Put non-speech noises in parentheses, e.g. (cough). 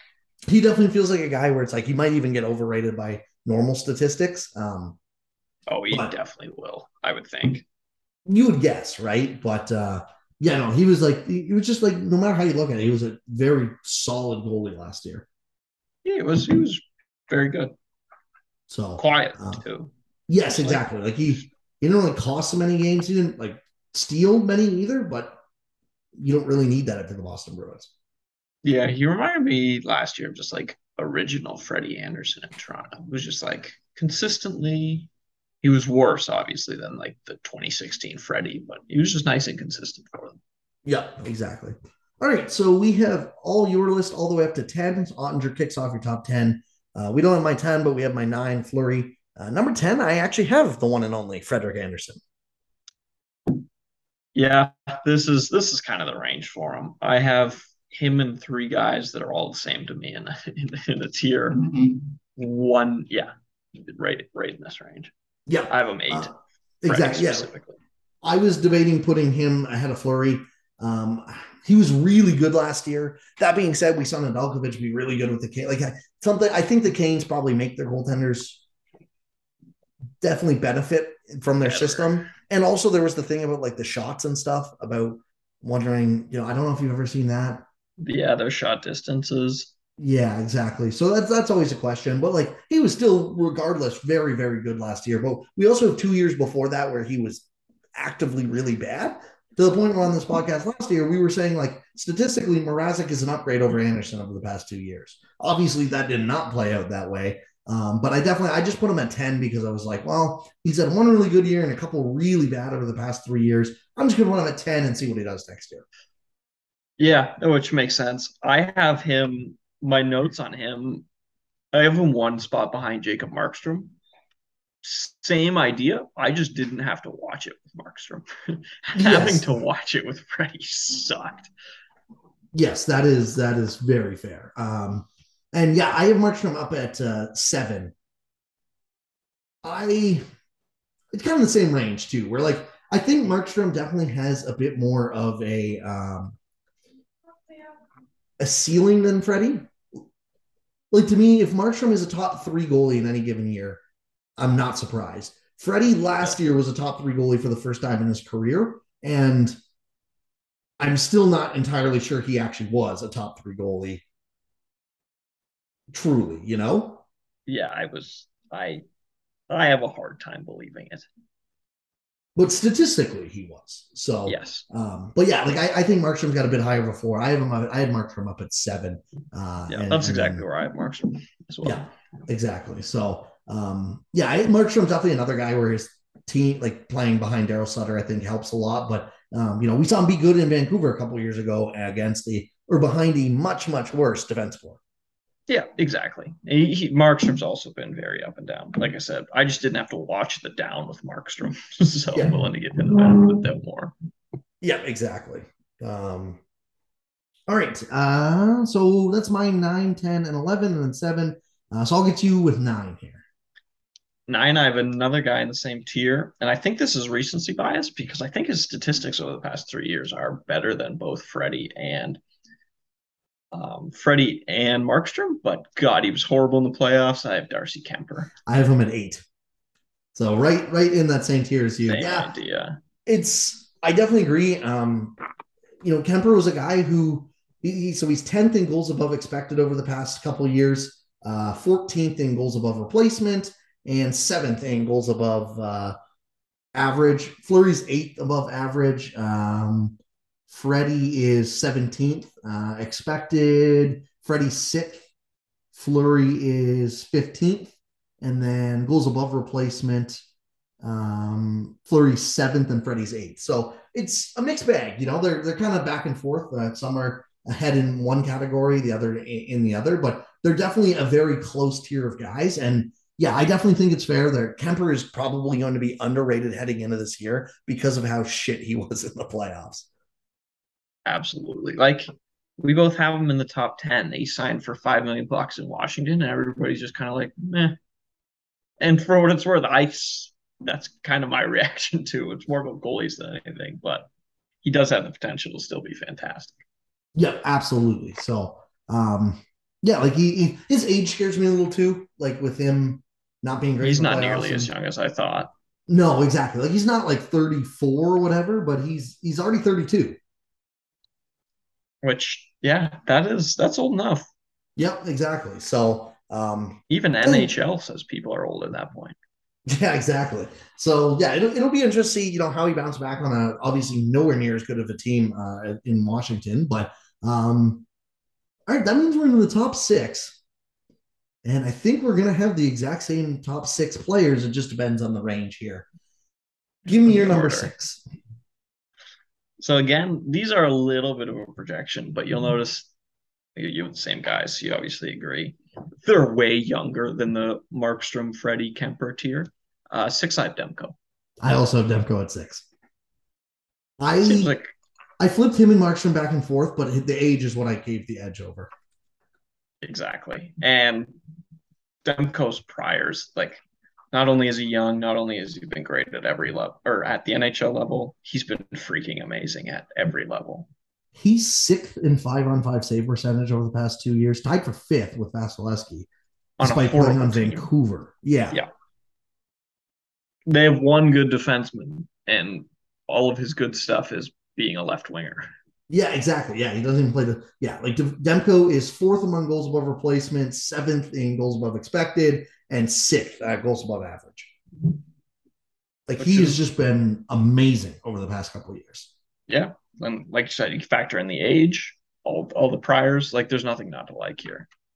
he definitely feels like a guy where it's like he might even get overrated by normal statistics. Um, oh, he definitely will. I would think. You would guess, right? But uh, yeah, no, he was like he was just like no matter how you look at it, he was a very solid goalie last year. Yeah, it was he was very good. So quiet uh, too. Yes, exactly. Like, he he didn't really cost so many games. He didn't like steal many either, but you don't really need that for the Boston Bruins. Yeah, he reminded me last year of just like original Freddie Andersen in Toronto. It was just like consistently he was worse, obviously, than like the 2016 Freddie, but he was just nice and consistent for them. Yeah, exactly. All right, so we have all your list all the way up to 10. Oettinger kicks off your top 10. Uh, we don't have my 10, but we have my nine, Fleury. Uh, number 10, I actually have the one and only Frederik Andersen. Yeah, this is this is kind of the range for him. I have him and three guys that are all the same to me in (laughs) in, in a tier mm-hmm. one. Yeah, right, right in this range. Yeah, I have him eight. Uh, exactly. Yeah. I was debating putting him ahead of Fleury. Um, he was really good last year. That being said, we saw Nedeljkovic be really good with the Cane. Like something, I think the Canes probably make their goaltenders definitely benefit from their system. And also, there was the thing about like the shots and stuff about wondering, you know, I don't know if you've ever seen that. Yeah, those shot distances. Yeah, exactly. So that's that's always a question. But like he was still, regardless, very, very good last year. But we also have two years before that where he was actively really bad. To the point where on this podcast last year, we were saying like statistically, Mrazek is an upgrade over Andersen over the past two years. Obviously, that did not play out that way. Um, but I definitely I just put him at 10 because I was like, well, he's had one really good year and a couple really bad over the past three years. I'm just gonna put him at 10 and see what he does next year. Yeah, which makes sense. I have him, my notes on him, I have him one spot behind Jacob Markstrom. Same idea. I just didn't have to watch it with Markstrom. (laughs) Having to watch it with Freddie sucked. Yes, that is that is very fair. Um, and yeah, I have Markstrom up at uh, seven. I it's kind of the same range too. Where like I think Markstrom definitely has a bit more of a um, a ceiling than Freddie. Like to me, if Markstrom is a top three goalie in any given year, I'm not surprised. Freddie last year was a top three goalie for the first time in his career, and I'm still not entirely sure he actually was a top three goalie truly, you know? Yeah, I was I I have a hard time believing it. But statistically, he was. So yes. Um, but yeah, like I, I think Markstrom's got a bit higher of a four. I have him. I had Markstrom up at seven. Uh, yeah, and, that's exactly and, where I have Markstrom as well. Yeah, exactly. So um, yeah, I, Markstrom's definitely another guy where his team, like playing behind Daryl Sutter, I think helps a lot. But um, you know, we saw him be good in Vancouver a couple years ago against the or behind a much much worse defense core. Yeah, exactly. He, he, Markstrom's also been very up and down. Like I said, I just didn't have to watch the down with Markstrom, (laughs) so yeah. I'm willing to give him the benefit of that more. Yeah, exactly. Um, all right. Uh, so that's my 9, 10, and 11, and then 7. Uh, so I'll get you with 9 here. 9, I have another guy in the same tier. And I think this is recency bias because I think his statistics over the past three years are better than both Freddie and um, Freddie and Markstrom, but God, he was horrible in the playoffs. I have Darcy Kuemper. I have him at eight. So right, right in that same tier as you. Same yeah, idea. It's. I definitely agree. Um, you know, Kuemper was a guy who he, so he's tenth in goals above expected over the past couple years, uh, 14th in goals above replacement, and seventh in goals above uh, average. Fleury's eighth above average. Um, Freddie is 17th uh, expected. Freddie's sixth. Fleury is 15th. And then goals above replacement. Um, seventh and Freddie's eighth. So it's a mixed bag. You know, they're, they're kind of back and forth. Uh, some are ahead in one category, the other in the other, but they're definitely a very close tier of guys. And yeah, I definitely think it's fair that Kuemper is probably going to be underrated heading into this year because of how shit he (laughs) was in the playoffs. Absolutely. Like we both have him in the top 10. He signed for 5 million bucks in Washington and everybody's just kind of like, meh. And for what it's worth, I that's kind of my (laughs) reaction to it's more about goalies than anything, but he does have the potential to still be fantastic. Yeah, absolutely. So, um, yeah, like he, he his age scares me a little too. Like with him not being great, he's not nearly and, as young as I thought. No, exactly. Like he's not like 34 or whatever, but he's he's already 32 which yeah, that is that's old enough. Yep, exactly. So um, even NHL says people are old at that point. (laughs) Yeah, exactly. So yeah, it'll, it'll be interesting to see, you know, how he bounced back on a obviously nowhere near as good of a team uh, in Washington. But um, all right, that means we're in the top six. And I think we're gonna have the exact same top six players. It just depends on the range here. Give me your number six. So again, these are a little bit of a projection, but you'll notice you, you the same guys. So you obviously agree. They're way younger than the Markstrom, Freddie, Kuemper tier. Uh, six I have Demko. I also have Demko at six. I Seems like I flipped him and Markstrom back and forth, but the age is what I gave the edge over. Exactly. And Demko's priors, like not only is he young, not only has he been great at every level or at the NHL level, he's been freaking amazing at every level. He's sixth in five on five save percentage over the past two years, tied for fifth with Vasilevskiy, On a despite playing on team. Vancouver. Yeah. Yeah. They have one good defenseman, and all of his good stuff is being a left winger. Yeah, exactly. Yeah, he doesn't even play the. Yeah, like Demko is fourth among goals above replacement, seventh in goals above expected, and sixth at goals above average. Like Which he has just been amazing over the past couple of years. Yeah. And like you said, you factor in the age, all all the priors, like there's nothing not to like here.